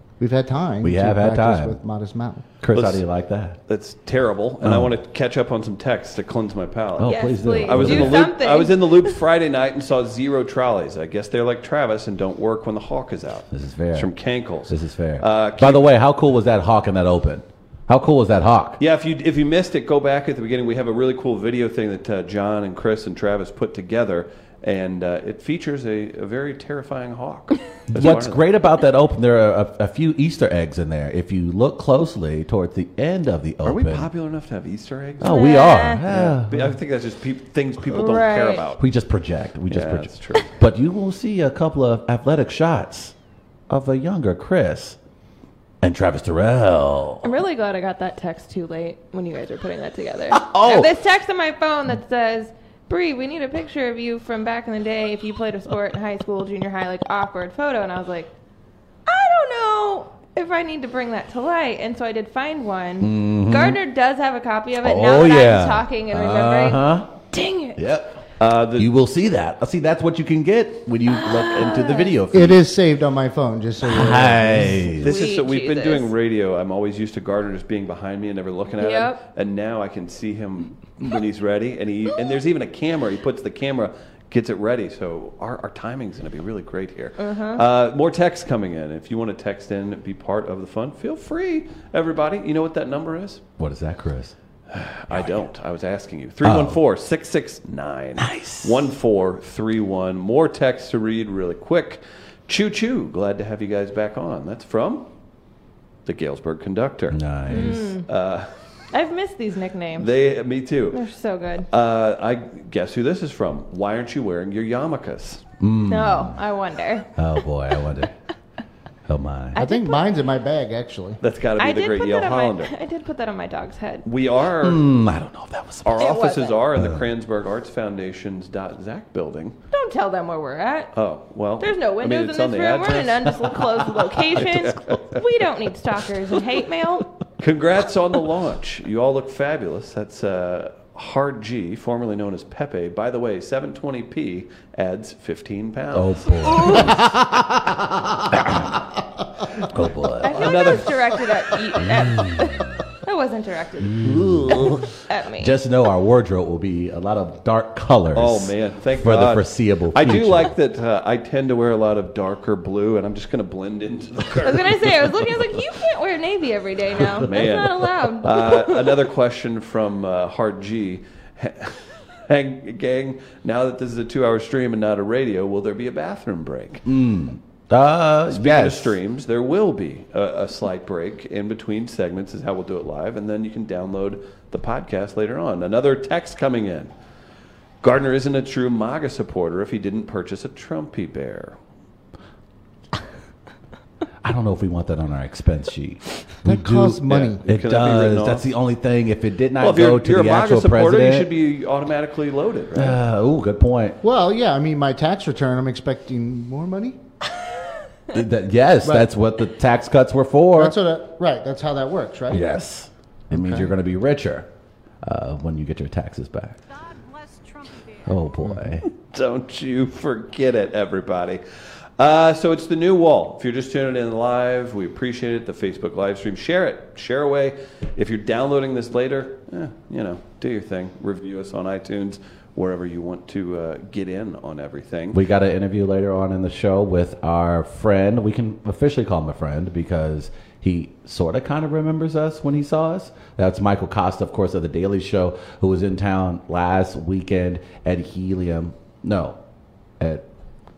We've had time. We to have had practice time. with Modest Mountain. Chris, how Let's- do you like that? That's terrible, and I want to catch up on some text to cleanse my palate. Oh, yes, please do. I was do in the loop. something. I was in the loop Friday night and saw zero trolleys. I guess they're like Travis and don't work when the hawk is out. This is fair. It's from Cankles. This is fair. Uh, By the way, how cool was that hawk in that open? How cool was that hawk? Yeah, if you if you missed it, go back at the beginning. We have a really cool video thing that uh, John and Chris and Travis put together, and uh, it features a, a very terrifying hawk. What's That's part of it. great about that open? There are a, a few Easter eggs in there. If you look closely towards the end of the open, Are we popular enough to have Easter eggs? Oh, we are. Yeah. Yeah. But I think that's just peop things people don't care Right. about. We just project. We just Yeah, project. that's true. But you will see a couple of athletic shots of a younger Chris and Travis Terrell. I'm really glad I got that text too late when you guys were putting that together. Oh. I have this text on my phone that says, Bree, we need a picture of you from back in the day if you played a sport in high school, junior high, like awkward photo. And I was like, I don't know if I need to bring that to light. And so I did find one. Mm-hmm. Gardner does have a copy of it Oh, now that I'm talking and remembering. Oh, Uh-huh. Dang it. Yep. Uh, the, You will see that. Uh, See, that's what you can get when you look into the video. feed. It is saved on my phone, just so you know. Nice. This is Sweet so we've been Jesus. doing radio. I'm always used to Gardner just being behind me and never looking at him. Yep. And now I can see him when he's ready. And he and there's even a camera. He puts the camera, gets it ready. So our, our timing's gonna be really great here. Uh-huh. more text coming in. If you want to text in, and be part of the fun. Feel free, everybody. You know what that number is? What is that, Chris? I don't. I was asking you. 314 669 1431. More text to read really quick. Choo choo. Glad to have you guys back on. That's from the Galesburg Conductor. Nice. I've missed these nicknames. They, me too. They're so good. Uh, I guess who this is from. Why aren't you wearing your yarmulkes? No, I wonder. Oh boy, I wonder. oh my. I think mine's in my bag actually. That's got to be I the did, great put Yale that on Hollander. my, I did put that on my dog's head. We are. Mm, I don't know if that was. Our It offices wasn't. are in the Kranzberg Arts Foundation's dot Zach building. Don't tell them where we're at. Oh well. There's no I mean, windows it's in on this the room. We're in address. an undisclosed location. we don't need stalkers and hate mail. Congrats on the launch. You all look fabulous. That's uh, Hard G, formerly known as Pepe. By the way, 720p adds 15 Oh pounds. boy. oh boy. I feel like that was directed at you. Mm. at- that wasn't directed Mm. at me. Just know our wardrobe will be a lot of dark colors. Oh, man, thank for God. the foreseeable. I do future. like that uh, I tend to wear a lot of darker blue, and I'm just going to blend into the I was curve. gonna say I was looking. I was like, you can't wear navy every day now. Man. That's not allowed. Uh, another question from uh, Hard G. Hang, gang, now that this is a two hour stream and not a radio, will there be a bathroom break? Uh, Speaking yes. of streams, there will be a, a slight break in between segments, is how we'll do it live, and then you can download the podcast later on. Another text coming in Gardner isn't a true MAGA supporter if he didn't purchase a Trumpy bear. I don't know if we want that on our expense sheet. That costs money. Yeah. It Can that be written does. That's off? the only thing. If it did not Well, if go you're, to you're a the actual MAGA supporter, president, you should be automatically loaded, right? Uh, oh, good point. Well, yeah. I mean, my tax return. I'm expecting more money. Th- that- yes, Right. that's what the tax cuts were for. That's what. I, right. That's how that works, right? yes, it means you're going to be richer uh, when you get your taxes back. God bless Trump beer. Oh boy. Don't you forget it, everybody. Uh, so it's the new wall. If you're just tuning in live, we appreciate it. The Facebook live stream, share it, share away. If you're downloading this later, eh, you know, do your thing. Review us on iTunes, wherever you want to uh, get in on everything. We got an interview later on in the show with our friend. We can officially call him a friend because he sort of kind of remembers us when he saw us. That's Michael Costa, of course, of The Daily Show, who was in town last weekend at Helium. No, at